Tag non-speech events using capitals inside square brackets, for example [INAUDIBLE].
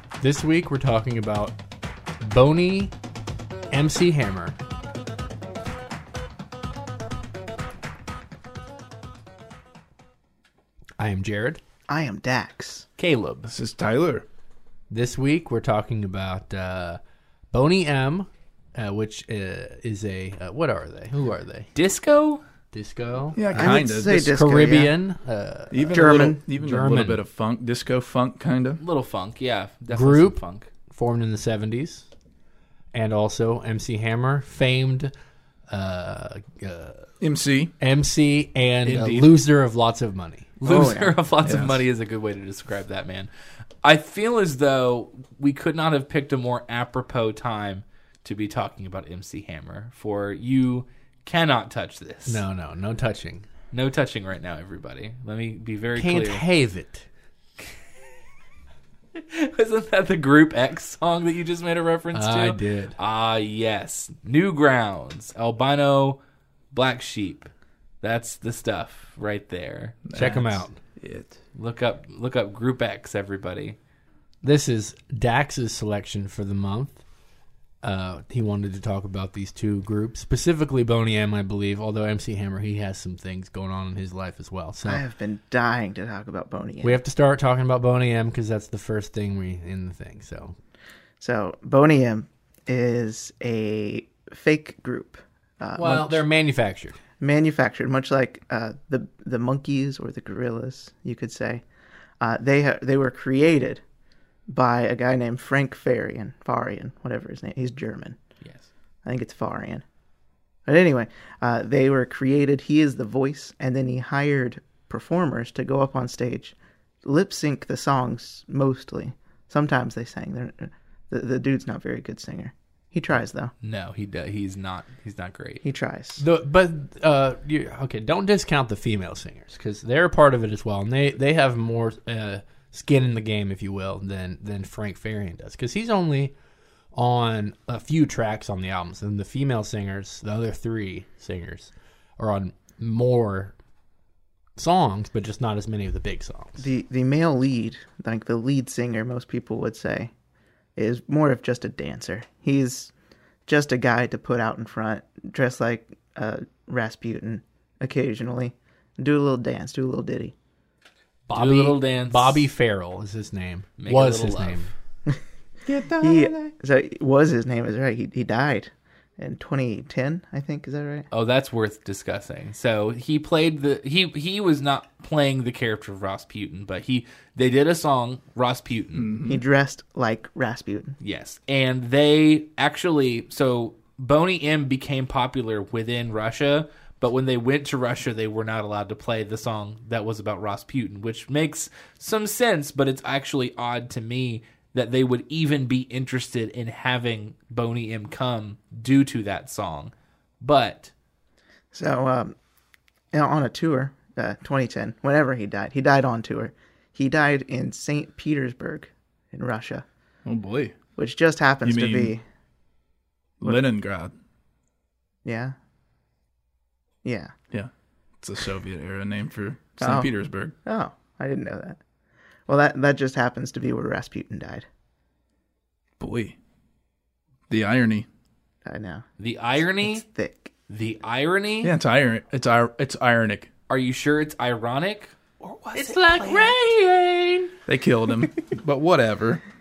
This week we're talking about Boney MC Hammer. I am Jared. I am Dax. Caleb. This is Tyler. This week we're talking about uh, Boney M, uh, which uh, is a uh, what are they? Who are they? Disco? Disco, Yeah, I would kind of. say disco, yeah. Caribbean, uh, even German. A little, even a German. little bit of funk, disco funk, kind of. Little funk, yeah. Definitely Group? some funk. formed in the '70s, and also MC Hammer, famed uh, uh, MC. MC and uh, Indeed. loser of lots of money. Loser yeah. of lots of Yes. money is a good way to describe that man. I feel as though we could not have picked a more apropos time to be talking about MC Hammer for you cannot touch this. No, no, no touching. No touching right now, everybody. Let me be very Can't clear. have it. [LAUGHS] Isn't that the Group X song that you just made a reference to? I did. Ah, yes. New Grounds, Albino Black Sheep. That's the stuff right there. Check them out. It. Look up look up Group X, everybody. This is Dax's selection for the month. Uh, he wanted to talk about these two groups, specifically Boney M, I believe. Although MC Hammer, he has some things going on in his life as well. So I have been dying to talk about Boney M. We have to start talking about Boney M because that's the first thing we in the thing. So so Boney M is a fake group. Uh, well, much- they're manufactured. manufactured, much like uh, the the monkeys or the gorillas, you could say. Uh, they ha- they were created by a guy named Frank Farian, Farian, whatever his name. He's German. Yes. I think it's Farian. But anyway, uh, they were created. He is the voice, and then he hired performers to go up on stage, lip sync the songs mostly. Sometimes they sang. They're, the the dude's not a very good singer. He tries though. No, he does. He's not. He's not great. He tries. The, but uh, you, okay, don't discount the female singers because they're a part of it as well, and they they have more uh, skin in the game, if you will, than than Frank Farian does because he's only on a few tracks on the albums, and the female singers, the other three singers, are on more songs, but just not as many of the big songs. the the male lead, like the lead singer, most people would say, is more of just a dancer. He's just a guy to put out in front, dressed like uh, Rasputin occasionally, do a little dance, do a little ditty. Bobby little dance. Bobby Farrell is his name. Make a was little his love. name. He so it was his name is right. He he died in 2010, I think. Is that right? Oh, that's worth discussing. So he played the he he was not playing the character of Rasputin, but he they did a song Rasputin. He dressed like Rasputin. Yes. And they actually so Boney M became popular within Russia, but when they went to Russia, they were not allowed to play the song that was about Rasputin, which makes some sense, but it's actually odd to me that they would even be interested in having Boney M come due to that song. But So, um, you know, on a tour, uh, 2010, whenever he died, he died on tour. He died in St. Petersburg, in Russia, Oh boy, which just happens You to mean- be, Leningrad. yeah, yeah. Yeah, it's a Soviet era name for St. Oh. Petersburg. Oh, I didn't know that. Well, that that just happens to be where Rasputin died. Boy, the irony. I know. the irony, It's thick. the irony, Yeah, it's iron. It's ir- It's ironic. are you sure it's ironic? It's like rain. They killed [LAUGHS] him, but whatever.